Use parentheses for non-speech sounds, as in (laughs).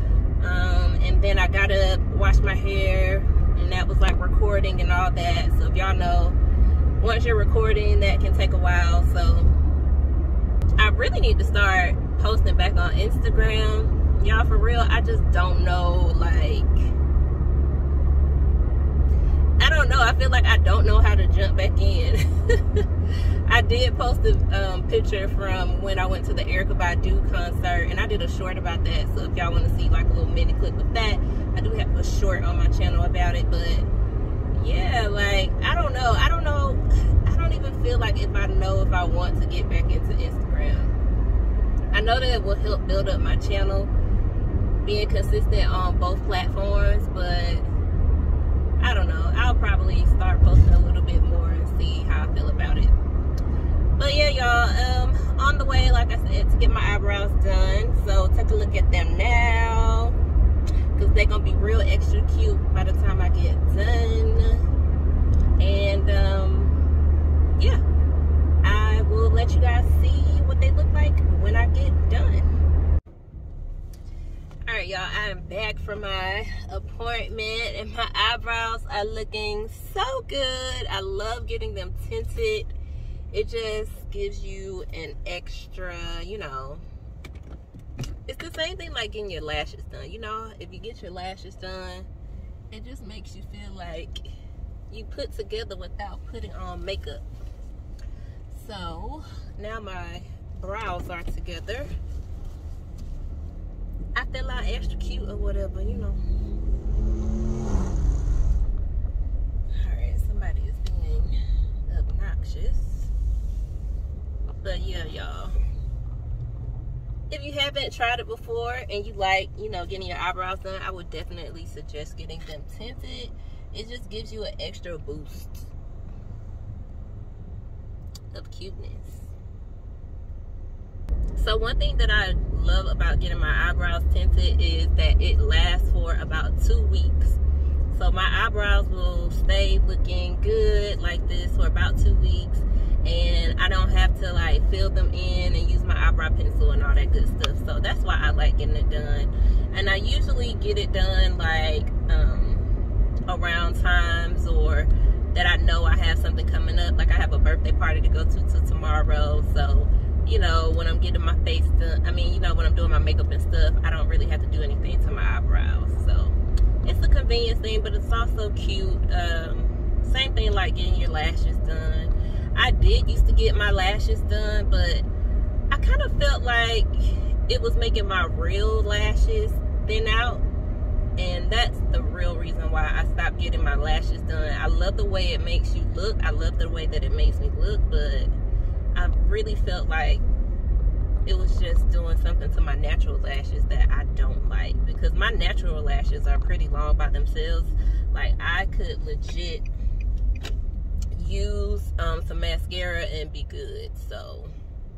Um, and then I got up, washed my hair, and that was like recording and all that. So if y'all know, once you're recording, that can take a while. So I really need to start posting back on Instagram. Y'all, for real, I just don't know, like, don't know. I feel like I don't know how to jump back in. (laughs) I did post a um, picture from when I went to the Erykah Badu concert, and I did a short about that. So if y'all want to see like a little mini clip of that, I do have a short on my channel about it. But yeah, like I don't know. I don't know. I don't even feel like if I know if I want to get back into Instagram. I know that it will help build up my channel, being consistent on both platforms, but I don't know. I'll probably start posting a little bit more and see how I feel about it. But yeah, y'all, um, on the way, like I said, to get my eyebrows done. So take a look at them now. Because they're going to be real extra cute by the time I get done. And, um, yeah, I will let you guys see what they look like when I get done. Right, y'all, I am back from my appointment and my eyebrows are looking so good. I love getting them tinted. It just gives you an extra, you know, it's the same thing like getting your lashes done. You know, if you get your lashes done, it just makes you feel like you put together without putting on makeup. So now my brows are together. I feel like extra cute or whatever, you know. Alright, somebody is being obnoxious. But yeah, y'all. If you haven't tried it before and you like, you know, getting your eyebrows done, I would definitely suggest getting them tinted. It just gives you an extra boost of cuteness. So one thing that I love about getting my eyebrows tinted is that it lasts for about two weeks. So my eyebrows will stay looking good like this for about two weeks and I don't have to like fill them in and use my eyebrow pencil and all that good stuff. So that's why I like getting it done. And I usually get it done like um, around times or that I know I have something coming up. Like I have a birthday party to go to, to tomorrow. So, you know, when I'm getting my face done, I mean, you know, when I'm doing my makeup and stuff, I don't really have to do anything to my eyebrows. So it's a convenience thing, but it's also cute. Um, same thing like getting your lashes done I did used to get my lashes done, but I kind of felt like it was making my real lashes thin out. And that's the real reason why I stopped getting my lashes done. I love the way it makes you look. I love the way that it makes me look, but I really felt like it was just doing something to my natural lashes that I don't like because my natural lashes are pretty long by themselves. Like I could legit use um, some mascara and be good. So,